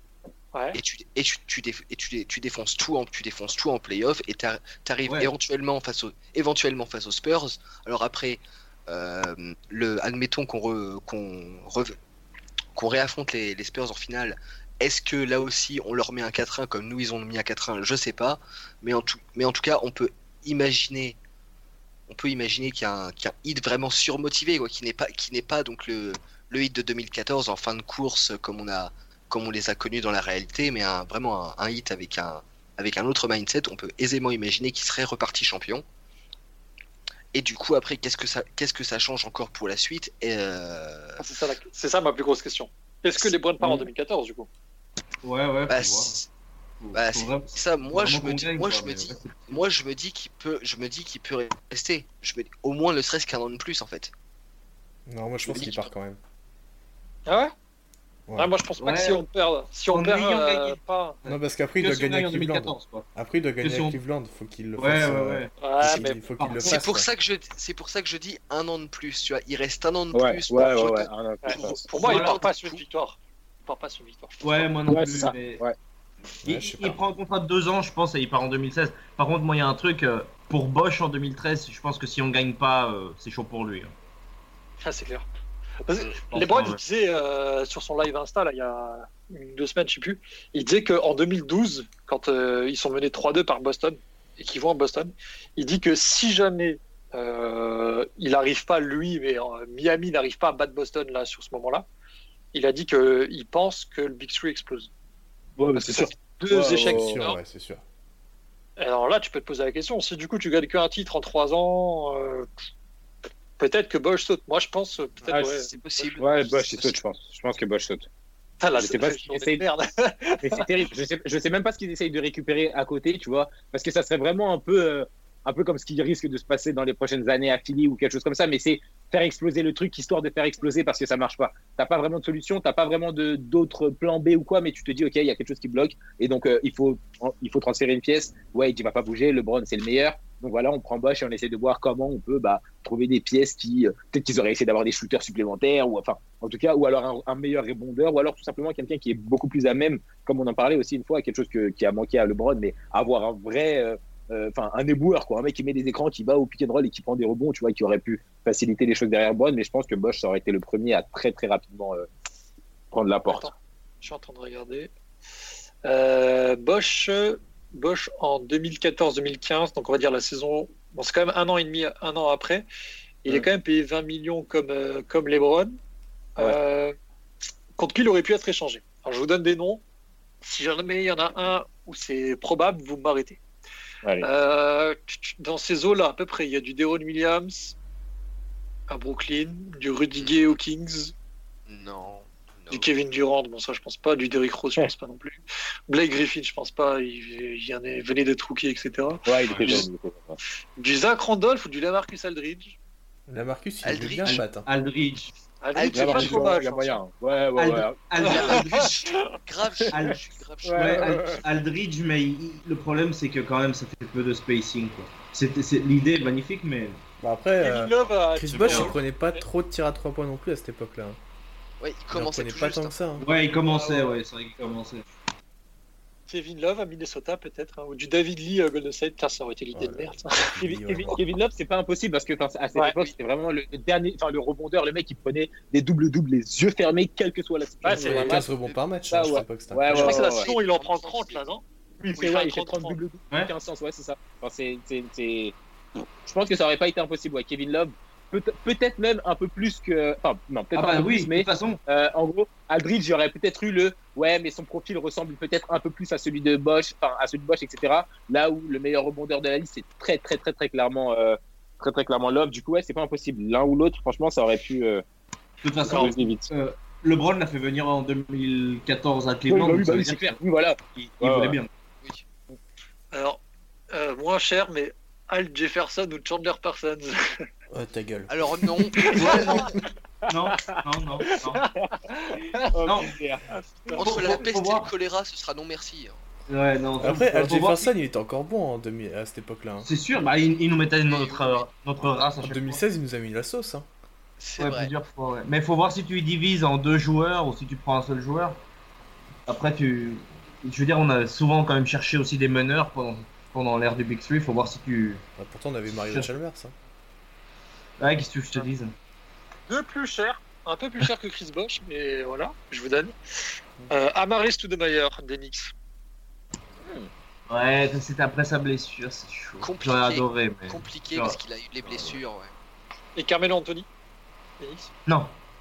Ouais. et tu et tu, tu, déf- et tu, dé- tu défonces tout en tu défonces tout en playoff et tu arrives Ouais. éventuellement face aux éventuellement face aux Spurs. Alors après euh, le admettons qu'on re- qu'on re- qu'on réaffronte les, les Spurs en finale. Est-ce que là aussi on leur met un 4-1 comme nous ils ont mis un 4-1 Je sais pas, mais en tout mais en tout cas on peut imaginer on peut imaginer qu'il y, a un- qu'il y a un hit vraiment surmotivé quoi, qui n'est pas qui n'est pas donc le le hit de 2014 en fin de course comme on a comme on les a connus dans la réalité, mais un, vraiment un, un hit avec un, avec un autre mindset, on peut aisément imaginer qu'il serait reparti champion. Et du coup, après, qu'est-ce que ça, qu'est-ce que ça change encore pour la suite Et, euh, Ah, C'est ça, la- c'est ça ma plus grosse question. Est-ce que les Browns partent en Mm. 2014 du coup? Ouais, ouais, bah, c'est- bah, c'est- ça, moi, je me dis, gagne, moi, quoi, je me dis, moi, je me dis qu'il peut, je me dis qu'il peut rester. Je me, au moins, ne serait-ce qu'un an de plus, en fait. Non, moi je pense qu'il part quand même. Ah ouais? Ouais. Ah, Moi je pense pas Ouais. que si on perd, si on En perd euh, pas. Non, parce qu'après il doit on gagner gagne à en Cleveland. 2014, quoi. Après il doit gagner à on- Cleveland, faut qu'il le fasse. C'est fasse. pour ça que je, c'est pour ça que je dis un an de plus. Tu vois, il reste un an de Ouais, plus. pour- ouais. un an de Ouais, plus, pour, ouais. pour moi, il part pas sur une victoire. Il part pas sur une victoire. Ouais, moi non plus. Il, Ouais, prend un contrat de deux ans, je pense, et il part en 2016. Par contre, moi, il y a un truc. euh, pour Bosch en 2013, je pense que si on gagne pas, euh, c'est chaud pour lui. hein. Ah, c'est clair. Parce que Euh, les Browns, ouais. disait euh, sur son live Insta, là, il y a une, deux semaines, je sais plus, il disait qu'en 2012, quand euh, ils sont menés 3-2 par Boston et qu'ils vont à Boston, il dit que si jamais euh, il n'arrive pas, lui, mais euh, Miami n'arrive pas à battre Boston là sur ce moment-là, il a dit qu'il pense que le Big Three explose. Ouais, c'est sûr. deux Ouais, échecs ouais, C'est sûr, énormes. ouais, c'est sûr. Alors là, tu peux te poser la question. Si du coup tu gagnes qu'un titre en trois ans, euh, peut-être que Bosch saute. Moi, je pense euh, peut-être. Ah, ouais. C'est possible. Ouais, Bosch, saute, je pense. Je pense que Bosch saute. Ah, là, je sais pas ce c'est terrible. Je sais, je sais même pas ce qu'ils essayent de récupérer à côté, tu vois. Parce que ça serait vraiment un peu, euh, un peu comme ce qui risque de se passer dans les prochaines années à Philly ou quelque chose comme ça. Mais c'est faire exploser le truc histoire de faire exploser parce que ça marche pas. T'as pas vraiment de solution, t'as pas vraiment d'autres plans B ou quoi, mais tu te dis ok, il y a quelque chose qui bloque et donc euh, il faut il faut transférer une pièce. Ouais, il va pas bouger. LeBron c'est le meilleur. Donc voilà, on prend Bosch et on essaie de voir comment on peut bah, trouver des pièces qui euh, peut-être qu'ils auraient essayé d'avoir des shooters supplémentaires ou enfin en tout cas ou alors un, meilleur rébondeur ou alors tout simplement quelqu'un qui est beaucoup plus à même comme on en parlait aussi une fois quelque chose qui a manqué à LeBron mais avoir un vrai euh, enfin un éboueur quoi un mec qui met des écrans qui va au pick and roll et qui prend des rebonds tu vois qui aurait pu faciliter les choses derrière Brown mais je pense que Bosch aurait été le premier à très très rapidement euh, prendre la porte Attends, je suis en train de regarder. Euh, Bosch, Bosch en 2014-2015, donc on va dire la saison. Bon, c'est quand même un an et demi, un an après. Il est Ouais. quand même payé 20 millions comme, euh, comme LeBron. Euh, contre qui il aurait pu être échangé? Alors je vous donne des noms. Si jamais il y en a un où c'est probable, vous m'arrêtez. Euh, dans ces eaux-là, à peu près, il y a du Deron Williams à Brooklyn, du Rudy Gay aux Kings, Non. du Kevin Durant, bon ça je pense pas, du Derrick Rose je pense pas non plus, Blake Griffin je pense pas, il, il y en est- venait d'être rookie etc. ouais il était. Du Zach Randolph ou du Lamarcus Aldridge? La Marcus, il est Aldridge. bien le matin. Aldridge. Aldridge Il y c'est a pas moyen, trop mal, il y a je pense. moyen ouais ouais ouais Ald-. Ouais, Ouais, ouais. Mais il- le problème c'est que quand même ça fait peu de spacing. quoi. C'était- c'est- L'idée est magnifique, mais Bah après, euh, Love a- Chris bien. il prenait pas trop de tirs à 3 points non plus à cette époque-là. hein. Ouais, il Il en commençait prenait tout pas juste. tant que ça. hein. ouais, il commençait, Ah ouais. ouais, c'est vrai qu'il commençait. Kevin Love à Minnesota peut-être, hein, ou du David Lee à Golden State, Putain, ça aurait été l'idée de merde. ça. Kevin, Ouais. Kevin, Kevin Love, c'est pas impossible parce que à cette Ouais. époque, c'était vraiment le dernier, enfin le rebondeur, le mec qui prenait des doubles-doubles, les yeux fermés, quelle que soit la situation. c'est Ouais, vrai. 15 rebonds par match, Ah hein, je ouais. pas que c'était Ouais, je crois que c'est la ouais, ouais. saison, il en prend 30 là, non? Oui, il il fait 30, 30 doubles, Ouais. 15 sens, ouais, c'est ça. Enfin, c'est, c'est, c'est- Je pense que ça aurait pas été impossible, ouais. Kevin Love, peut-être même un peu plus que, enfin, non, peut-être Ah un bah peu oui, plus, de mais toute façon, euh, en gros, Aldridge, j'aurais peut-être eu le, ouais, mais son profil ressemble peut-être un peu plus à celui de Bosch, enfin, à celui de Bosch, etc. Là où le meilleur rebondeur de la liste, c'est très, très, très, très clairement, euh, très, très clairement Love. Du coup, ouais, c'est pas impossible. L'un ou l'autre, franchement, ça aurait pu, euh, de toute façon, vite. euh, LeBron l'a fait venir en 2014 à Oui, Cleveland. bah oui, bah oui, dire c'est clair. qu'il- Oui, voilà. Il, Ouais, voulait ouais. bien. Alors, euh, moins cher, mais Al Jefferson ou Chandler Parsons? Ouais, ta gueule. Alors non, ouais, non. Non, non, non, non. Oh, Non. Entre Faut- la peste et voir. le choléra, ce sera non merci. hein. Ouais, non. Après, faut- Al faut voir Jefferson, il était encore bon en 2000 à cette époque-là. hein. C'est sûr, bah, il, il nous mettait notre, euh, notre race à En chaque 2016, il nous a mis la sauce. Hein. C'est. Ouais, vrai. plusieurs fois, ouais. Mais il faut voir si tu y divises en deux joueurs ou si tu prends un seul joueur. Après, tu. je veux dire, on a souvent quand même cherché aussi des meneurs pendant, pendant l'ère du Big Three. Faut voir si tu. Bah, pourtant, on avait Mario Chalmers. Hein. Ouais, qu'est-ce que je te dise Deux plus cher, un peu plus cher que Chris Bosch, mais voilà, je vous donne. Euh, Amaris Stoudemire d'Enix. Ouais, c'était après sa blessure, c'est chaud. Compliqué. J'aurais adoré, mais. Compliqué Non. parce qu'il a eu les blessures. Ouais. Et Carmelo Anthony d'Enix. Non.